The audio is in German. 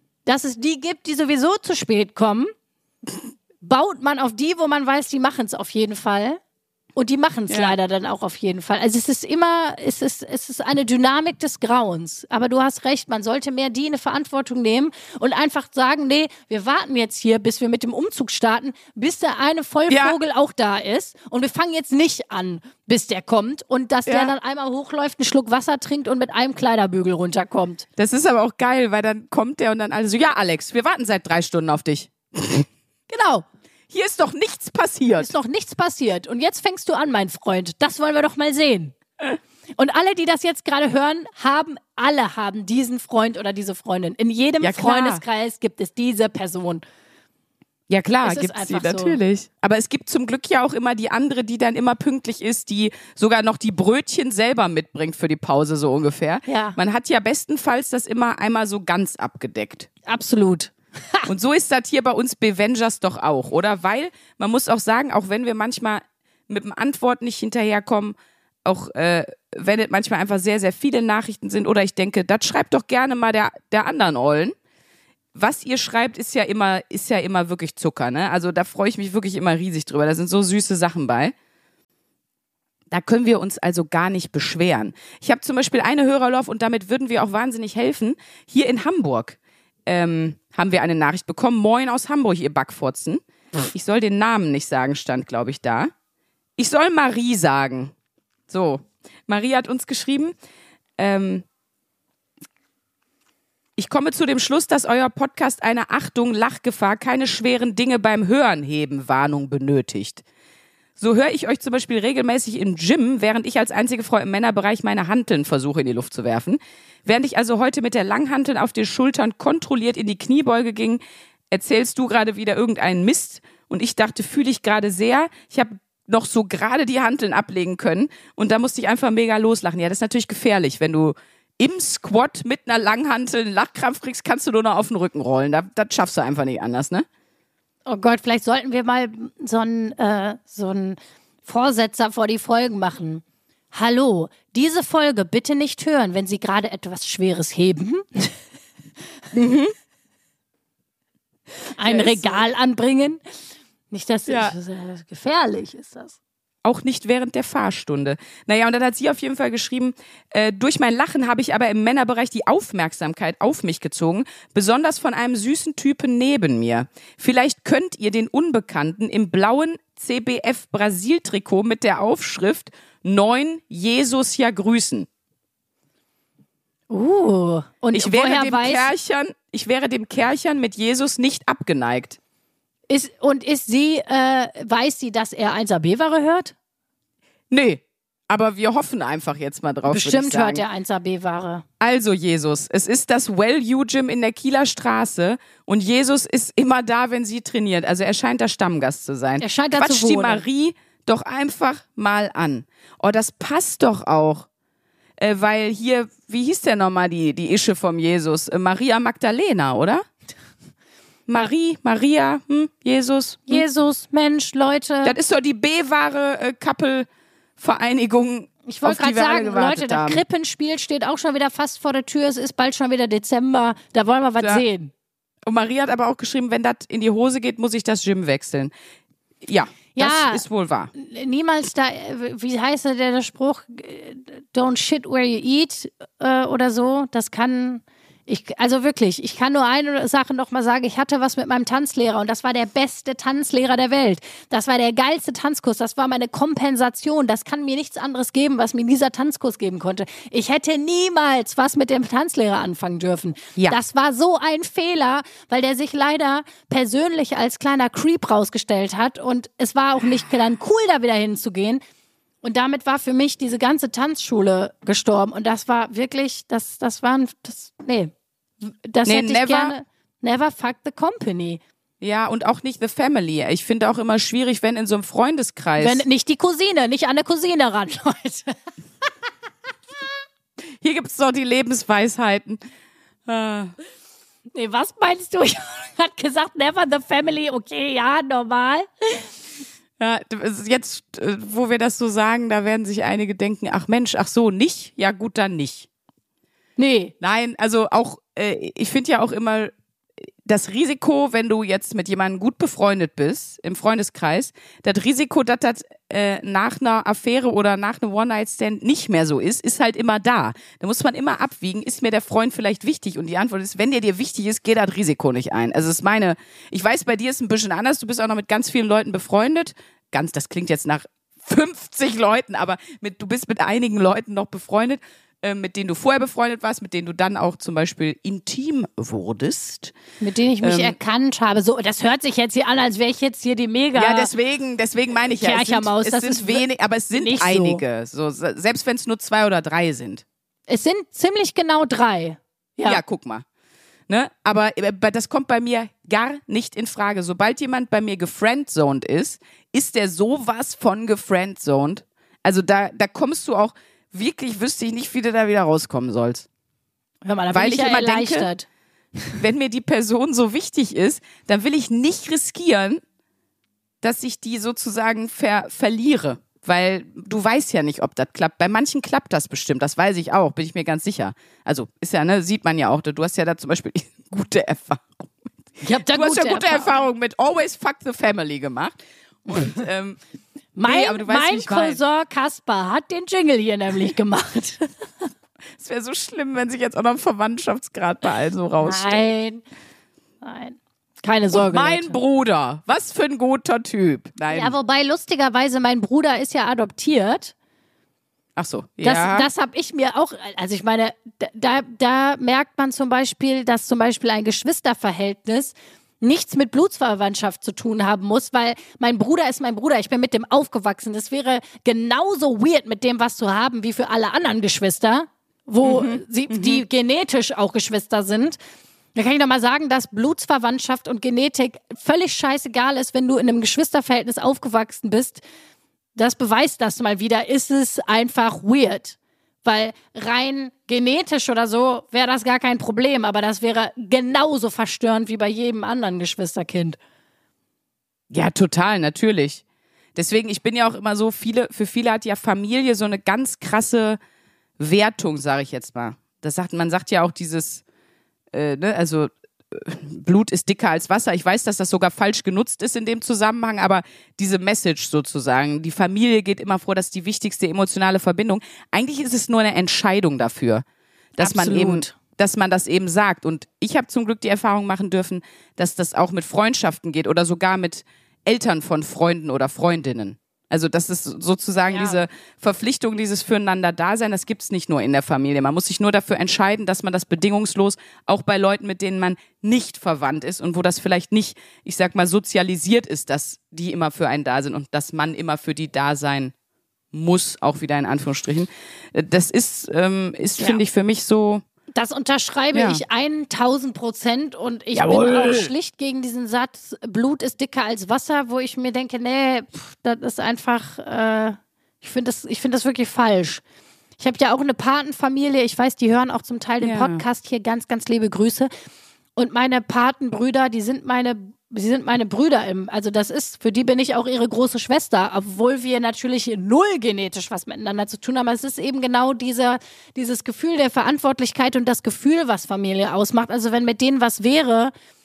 dass es die gibt, die sowieso zu spät kommen, baut man auf die, wo man weiß, die machen es auf jeden Fall. Und die machen es Ja. leider dann auch auf jeden Fall. Also es ist immer, es ist, es ist eine Dynamik des Grauens. Aber du hast recht, man sollte mehr die eine Verantwortung nehmen und einfach sagen, nee, wir warten jetzt hier, bis wir mit dem Umzug starten, bis der eine Vollvogel auch da ist. Und wir fangen jetzt nicht an, bis der kommt. Und dass der Ja. dann einmal hochläuft, einen Schluck Wasser trinkt und mit einem Kleiderbügel runterkommt. Das ist aber auch geil, weil dann kommt der und dann alle so, ja, Alex, wir warten seit drei Stunden auf dich. Genau. Hier ist doch nichts passiert. Ist noch nichts passiert. Und jetzt fängst du an, mein Freund. Das wollen wir doch mal sehen. Und alle, die das jetzt gerade hören, haben, alle haben diesen Freund oder diese Freundin. In jedem Ja. Freundeskreis gibt es diese Person. Ja klar, Es ist gibt's die einfach so. natürlich. Aber es gibt zum Glück ja auch immer die andere, die dann immer pünktlich ist, die sogar noch die Brötchen selber mitbringt für die Pause so ungefähr. Ja. Man hat ja bestenfalls das immer einmal so ganz abgedeckt. Absolut. Und so ist das hier bei uns Bevengers doch auch, oder? Weil man muss auch sagen, auch wenn wir manchmal mit dem Antwort nicht hinterherkommen, auch äh, wenn es manchmal einfach sehr, sehr viele Nachrichten sind, oder ich denke, das schreibt doch gerne mal der, der anderen Ollen. Was ihr schreibt, ist ja immer, ist ja immer wirklich Zucker, ne? Also da freue ich mich wirklich immer riesig drüber. Da sind so süße Sachen bei. Da können wir uns also gar nicht beschweren. Ich habe zum Beispiel eine Hörerlauf und damit würden wir auch wahnsinnig helfen. Hier in Hamburg ähm, haben wir eine Nachricht bekommen. Moin aus Hamburg, ihr Backfotzen. Ich soll den Namen nicht sagen, stand, glaube ich, da. Ich soll Marie sagen. So, Marie hat uns geschrieben. Ähm, ich komme zu dem Schluss, dass euer Podcast eine Achtung, Lachgefahr, keine schweren Dinge beim Hören heben Warnung benötigt. So höre ich euch zum Beispiel regelmäßig im Gym, während ich als einzige Frau im Männerbereich meine Hanteln versuche in die Luft zu werfen. Während ich also heute mit der Langhanteln auf den Schultern kontrolliert in die Kniebeuge ging, erzählst du gerade wieder irgendeinen Mist und ich dachte, fühle ich gerade sehr. Ich habe noch so gerade die Hanteln ablegen können und da musste ich einfach mega loslachen. Ja, das ist natürlich gefährlich, wenn du im Squat mit einer Langhantel einen Lachkrampf kriegst, kannst du nur noch auf den Rücken rollen. Da, das schaffst du einfach nicht anders, ne? Oh Gott, vielleicht sollten wir mal so einen äh, so einen Vorsetzer vor die Folgen machen. Hallo, diese Folge bitte nicht hören, wenn Sie gerade etwas Schweres heben. Ein Ja, ist so. Regal anbringen. Nicht, dass Ja. das äh, gefährlich ist das. Auch nicht während der Fahrstunde. Naja, und dann hat sie auf jeden Fall geschrieben, äh, durch mein Lachen habe ich aber im Männerbereich die Aufmerksamkeit auf mich gezogen, besonders von einem süßen Typen neben mir. Vielleicht könnt ihr den Unbekannten im blauen CBF Brasil-Trikot mit der Aufschrift 9 Jesus ja grüßen. Uh, und Ich wäre, dem weiß, Kerchern, ich wäre dem Kerchern mit Jesus nicht abgeneigt. Ist, und ist sie, äh, weiß sie, dass er 1AB-Ware hört? Nee, aber wir hoffen einfach jetzt mal drauf. Bestimmt hört er 1AB-Ware. Also Jesus, es ist das Well You Gym in der Kieler Straße und Jesus ist immer da, wenn sie trainiert. Also er scheint der Stammgast zu sein. Er scheint da Quatsch zu die. Marie doch einfach mal an. Oh, das passt doch auch. Äh, weil hier, wie hieß der nochmal die, die Ische vom Jesus? Äh, Maria Magdalena, oder? Marie, Maria, hm, Jesus. Hm. Jesus, Mensch, Leute. Das ist doch die B-Ware äh, Couple-Vereinigung. Ich wollte gerade sagen, Leute, das haben. Krippenspiel steht auch schon wieder fast vor der Tür. Es ist bald schon wieder Dezember. Da wollen wir was Ja. sehen. Und Marie hat aber auch geschrieben, wenn das in die Hose geht, muss ich das Gym wechseln. Ja. Ja. Das ist wohl wahr. niemals da, wie heißt der, der Spruch, don't shit where you eat äh, oder so, das kann, ich, also wirklich, ich kann nur eine Sache nochmal sagen, ich hatte was mit meinem Tanzlehrer und das war der beste Tanzlehrer der Welt. Das war der geilste Tanzkurs, das war meine Kompensation, das kann mir nichts anderes geben, was mir dieser Tanzkurs geben konnte. Ich hätte niemals was mit dem Tanzlehrer anfangen dürfen. Ja. Das war so ein Fehler, weil der sich leider persönlich als kleiner Creep rausgestellt hat und es war auch nicht dann cool, da wieder hinzugehen. Und damit war für mich diese ganze Tanzschule gestorben. Und das war wirklich, das, das waren, das, nee. Das Nee, hätte ich never- gerne. Never fuck the company. Ja, und auch nicht the family. Ich finde auch immer schwierig, wenn in so einem Freundeskreis. Wenn nicht die Cousine, nicht an eine Cousine ran, Leute. Hier gibt's doch die Lebensweisheiten. Ah. Nee, was meinst du? Ich hat gesagt, never the family. Okay, ja, normal. Ja, jetzt, äh, wo wir das so sagen, da werden sich einige denken, ach Mensch, ach so, nicht? Ja gut, dann nicht. Nee. Nein, also auch, äh, ich finde ja auch immer das Risiko, wenn du jetzt mit jemandem gut befreundet bist, im Freundeskreis, das Risiko, dass das äh, nach einer Affäre oder nach einem One-Night-Stand nicht mehr so ist, ist halt immer da. Da muss man immer abwiegen, ist mir der Freund vielleicht wichtig? Und die Antwort ist, wenn der dir wichtig ist, geh das Risiko nicht ein. Also es ist meine, ich weiß, bei dir ist ein bisschen anders, du bist auch noch mit ganz vielen Leuten befreundet. Ganz, das klingt jetzt nach 50 Leuten, aber mit, du bist mit einigen Leuten noch befreundet, äh, mit denen du vorher befreundet warst, mit denen du dann auch zum Beispiel intim wurdest. Mit denen ich mich Ähm. erkannt habe. So, das hört sich jetzt hier an, als wäre ich jetzt hier die mega. Ja, deswegen, deswegen meine ich ja, es sind, Kerchermaus, es das sind ist wenig, aber es sind nicht so. einige. So. selbst wenn es nur zwei oder drei sind. es sind ziemlich genau drei. Ja, Ja. guck mal. Ne? Aber äh, das kommt bei mir gar nicht in Frage. Sobald jemand bei mir gefriendzoned ist, ist der sowas von gefriendzoned. Also da, da kommst du auch, wirklich wüsste ich nicht, wie du da wieder rauskommen sollst. Hör mal, da Weil bin ich, ja immer denke- erleichtert. Wenn mir die Person so wichtig ist, dann will ich nicht riskieren, dass ich die sozusagen ver verliere. Weil du weißt ja nicht, ob das klappt. Bei manchen klappt das bestimmt, das weiß ich auch, bin ich mir ganz sicher. Also ist ja, ne, sieht man ja auch. Du hast ja da zum Beispiel gute Erfahrung. Ich hab da Du hast ja gute Erfahrungen. Erfahrungen mit Always Fuck the Family gemacht. Und ähm, Mein, Nee, aber du weißt, wie mein ich mein. Cousin Kaspar hat den Jingle hier nämlich gemacht. es wäre so schlimm, wenn sich jetzt auch noch ein Verwandtschaftsgrad bei allen so rausstellt. Nein. Nein. Keine Sorge. Mein Leute. Bruder, was für ein guter Typ. Nein. Ja, wobei lustigerweise mein Bruder ist ja adoptiert. Ach so, Das, ja. das habe ich mir auch, also ich meine, da, da merkt man zum Beispiel, dass zum Beispiel ein Geschwisterverhältnis nichts mit Blutsverwandtschaft zu tun haben muss, weil mein Bruder ist mein Bruder, ich bin mit dem aufgewachsen. Das wäre genauso weird mit dem, was zu haben, wie für alle anderen Geschwister, wo sie, die genetisch auch Geschwister sind. Da kann ich doch mal sagen, dass Blutsverwandtschaft und Genetik völlig scheißegal ist, wenn du in einem Geschwisterverhältnis aufgewachsen bist. Das beweist das mal wieder. Ist es einfach weird. Weil rein genetisch oder so wäre das gar kein Problem, aber das wäre genauso verstörend wie bei jedem anderen Geschwisterkind. Ja, total, natürlich. Deswegen, ich bin ja auch immer so, viele, für viele hat ja Familie so eine ganz krasse Wertung, sage ich jetzt mal. Das sagt, man sagt ja auch dieses, äh, ne, also Blut ist dicker als Wasser. Ich weiß, dass das sogar falsch genutzt ist in dem Zusammenhang, aber diese Message sozusagen, die Familie geht immer vor, das ist die wichtigste emotionale Verbindung. Eigentlich ist es nur eine Entscheidung dafür, dass man Absolut. eben dass man das eben sagt. Und ich habe zum Glück die Erfahrung machen dürfen, dass das auch mit Freundschaften geht oder sogar mit Eltern von Freunden oder Freundinnen. Also das ist sozusagen Ja. diese Verpflichtung, dieses Füreinander-Dasein, das gibt's nicht nur in der Familie. Man muss sich nur dafür entscheiden, dass man das bedingungslos auch bei Leuten, mit denen man nicht verwandt ist und wo das vielleicht nicht, ich sag mal, sozialisiert ist, dass die immer für einen da sind und dass man immer für die da sein muss, auch wieder in Anführungsstrichen. Äh, Das ist, ähm, ist Ja. finde ich, für mich so, Das unterschreibe Ja. ich 1000 Prozent und ich Jawohl. bin auch schlicht gegen diesen Satz, Blut ist dicker als Wasser, wo ich mir denke, nee, pff, das ist einfach, äh, ich finde das, ich finde das wirklich falsch. Ich habe ja auch eine Patenfamilie, ich weiß, die hören auch zum Teil den Ja. Podcast hier, ganz, ganz liebe Grüße. Und meine Patenbrüder, die sind meine, sie sind meine Brüder im, also das ist, für die bin ich auch ihre große Schwester, obwohl wir natürlich null genetisch was miteinander zu tun haben. Aber es ist eben genau dieser, dieses Gefühl der Verantwortlichkeit und das Gefühl, was Familie ausmacht. Also wenn mit denen was wäre,